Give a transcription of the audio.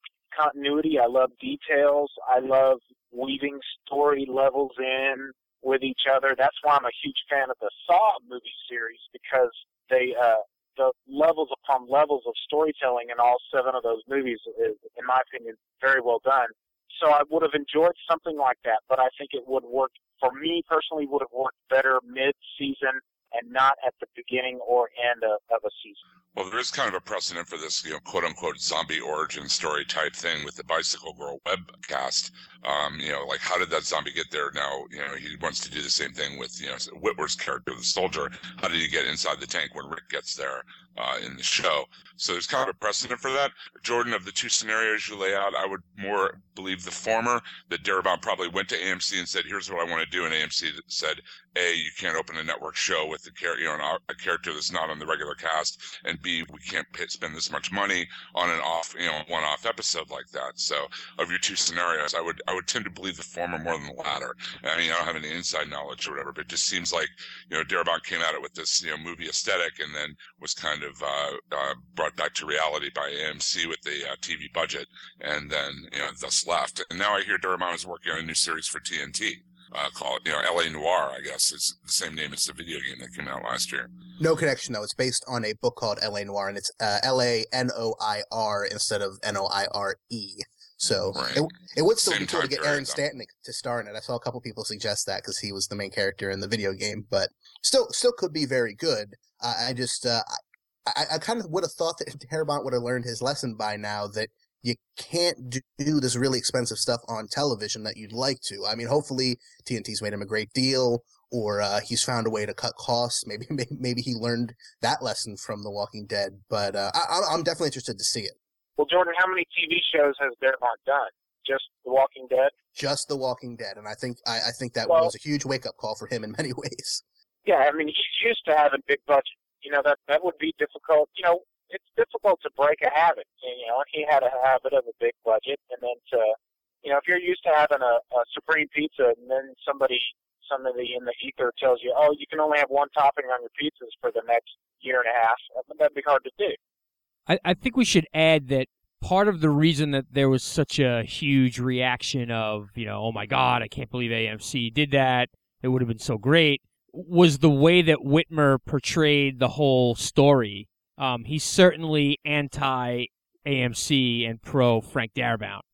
continuity. I love details. I love weaving story levels in with each other. That's why I'm a huge fan of the Saw movie series because they uh, the levels upon levels of storytelling in all seven of those movies is, in my opinion, very well done. So I would have enjoyed something like that, but I think it would work for me personally. Would have worked better mid-season and not at the beginning or end of, of a season. Well, there is kind of a precedent for this, you know, quote unquote zombie origin story type thing with the Bicycle Girl webcast. Um, you know, like how did that zombie get there? Now, you know, he wants to do the same thing with, you know, Whitworth's character, the soldier. How did he get inside the tank when Rick gets there? Uh, in the show. So there's kind of a precedent for that. Jordan, of the two scenarios you lay out, I would more believe the former, that Darabont probably went to AMC and said, here's what I want to do. And AMC said, A, you can't open a network show with a, char- you know, a character that's not on the regular cast. And B, we can't pay, spend this much money on an off, you know, one off episode like that. So of your two scenarios, I would, I would tend to believe the former more than the latter. I mean, I don't have any inside knowledge or whatever, but it just seems like, you know, Darabont came at it with this, you know, movie aesthetic and then was kind of uh, uh, brought back to reality by AMC with the uh, TV budget, and then you know thus left. And now I hear Darabont is working on a new series for TNT. Uh, called you know L.A. Noire, I guess it's the same name as the video game that came out last year. No connection though. It's based on a book called L.A. Noir, and it's uh, L A N O I R instead of N O I R E. So Right. it, it would still Same be cool to get period, Aaron though. Staton to star in it. I saw a couple people suggest that because he was the main character in the video game, but still, still could be very good. Uh, I just, uh, I, I kind of would have thought that Darabont would have learned his lesson by now that you can't do- this really expensive stuff on television that you'd like to. I mean, hopefully TNT's made him a great deal, or uh, he's found a way to cut costs. Maybe, maybe, maybe he learned that lesson from The Walking Dead. But uh, I, I'm- I'm definitely interested to see it. Well, Jordan, how many TV shows has Darabont done? Just The Walking Dead? Just The Walking Dead, and I think I, I think that Well- was a huge wake up call for him in many ways. Yeah, I mean, he's used to having big budget. You know, that that would be difficult. You know, it's difficult to break a habit. You know, he had a habit of a big budget, and then to, you know, if you're used to having a, a supreme pizza, and then somebody somebody in the ether tells you, oh, you can only have one topping on your pizzas for the next year and a half, that'd be hard to do. I, I think we should add that part of the reason that there was such a huge reaction of, you know, oh my God, I can't believe AMC did that. It would have been so great. Was the way that Whitmer portrayed the whole story. Um, he's certainly anti AMC and pro Frank Darabont.